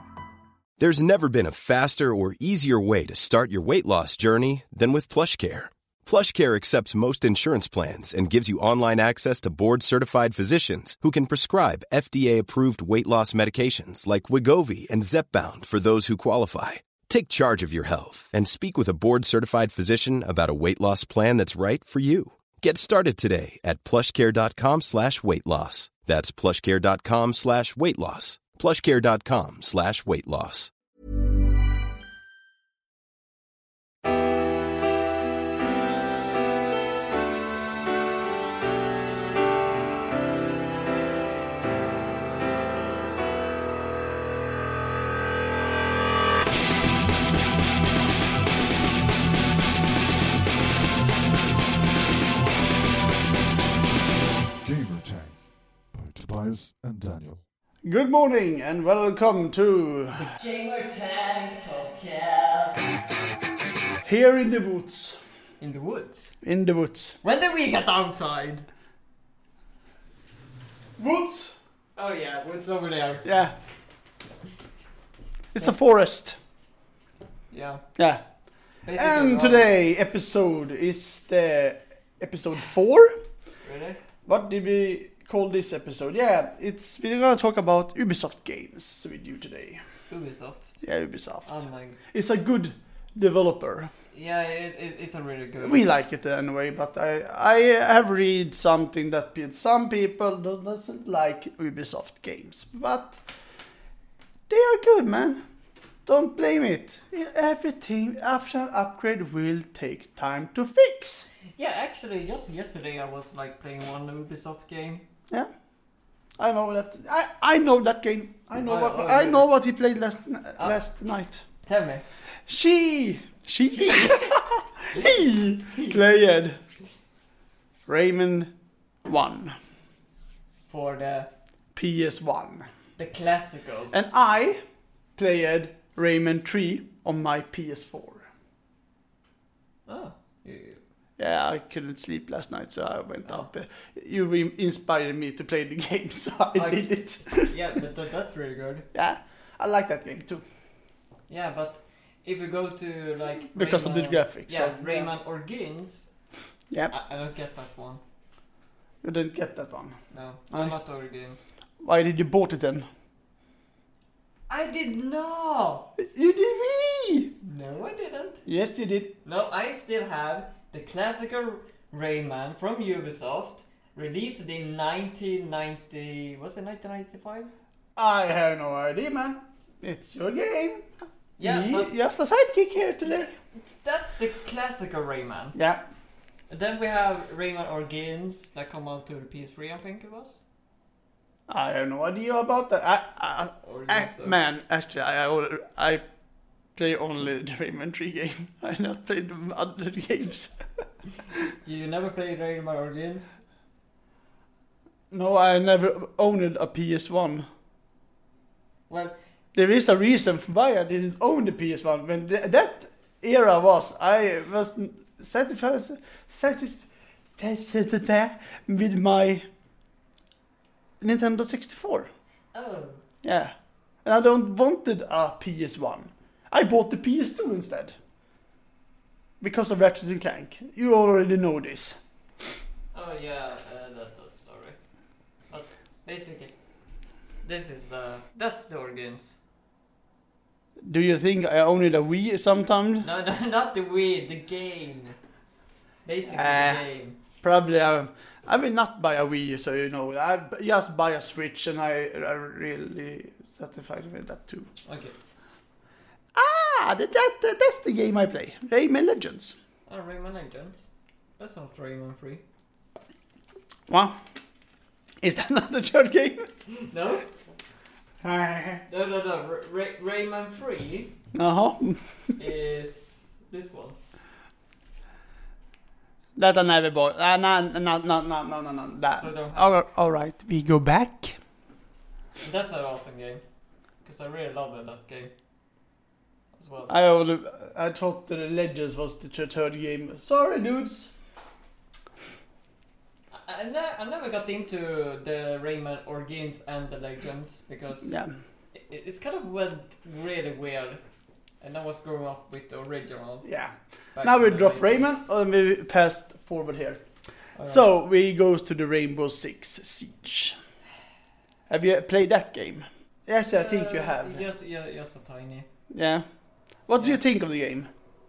There's never been a faster or easier way to start your weight loss journey than with PlushCare. PlushCare accepts most insurance plans and gives you online access to board-certified physicians who can prescribe FDA-approved weight loss medications like Wigovi and Zepbound for those who qualify. Take charge of your health and speak with a board-certified physician about a weight loss plan that's right for you. Get started today at plushcare.com slash weight loss. That's plushcare.com slash weight loss. plushcare.com slash weight loss. Gamer Tank by Tobias and Daniel. Good morning and welcome to Gamer Tag Podcast. Here in the Woods. In the woods. In the Woods. When did we get outside? Woods? Oh yeah, woods over there. Yeah. It's a forest. Yeah. Yeah. And today episode is the episode four. Really? What did we call this episode? Yeah, it's we're gonna talk about Ubisoft games with you today. Ubisoft. Yeah, Ubisoft. I'm like, it's a good developer. yeah, it, it, it's a really good. We like it anyway, but I I have read something that pe- some people do- doesn't like Ubisoft games, but they are good, man. Don't blame it. E, Everything after an upgrade will take time to fix. yeah, actually, just yesterday I was like playing one Ubisoft game. Yeah, I know that. I, I know that game. I know I- what I- I, know Ah. what he played last n- last night. Tell me. She she he played Rayman one. For the PS1. the classical. And I played Rayman 3 on my PS4. Oh. you- Yeah, I couldn't sleep last night, so I went up. You re- inspired me to play the game, so I I- did it. Yeah, but that, that's really good. yeah, I like that game too. Yeah, but if you go to like Because of the Rayman- graphics, Yeah, so- Rayman or Gins, Yeah, I, I don't get that one. you didn't get that one. No, I- I'm not over Gins. Why did you bought it then? I did not. You did me! No, I didn't. Yes, you did. No, I still have the classical Rayman from Ubisoft, released in 1990. Was it 1995? I have no idea, man. It's your game. Yeah, Me- but just a sidekick here today. that's the classical Rayman. Yeah, And then we have Rayman Origins that come out to the PS3, I think it was. I have no idea about that. I, I, Or I- not so. man, actually, I, I I play only the Rayman 3 game. I not played the other games. You never played Rayman Origins? no, I never owned a PS1. Well, There is a reason why I didn't own the PS1. When th- that era was, I was n- satisfied, satisfied with my Nintendo 64. oh, Yeah. And I don't wanted a PS1. I bought the PS2 instead. Because of Ratchet and Clank. You already know this. oh yeah, uh, that, that story. But basically, this is the that's the Origins. Do you think I owned a Wii sometime? No, no, not the Wii, the game. Basically, Ah. the game. Probably. I, I will not buy a Wii, so you know. I b- just buy a Switch, and I I really satisfied with that too. Okay. Ah, that, that, that that's the game I play. Rayman Legends. Oh, Rayman Legends. That's not Rayman 3. Wow. Is that not the third game? No? uh-huh. No, no, no. Ra- Ra- Rayman 3 is this one. That I never bought. Uh, no, no, no, no, no, no, no. That. So don't have- All, all right, we go back. That's an awesome game. Because I really love that game. As well. I only, I thought the Legends was the third game. Sorry, dudes. I, I, ne- I never got into the Rayman or games and the Legends because Yeah. it, it's kind of went really weird. And I was growing up with the original. Yeah. back now in we the drop 90s. Rayman and we passed forward here. Alright. So we go to the Rainbow Six Siege. Have you played that game? Yes, I think you Uh, have. Yeah. Just, yeah, just a tiny. What do you Yeah. think of the game?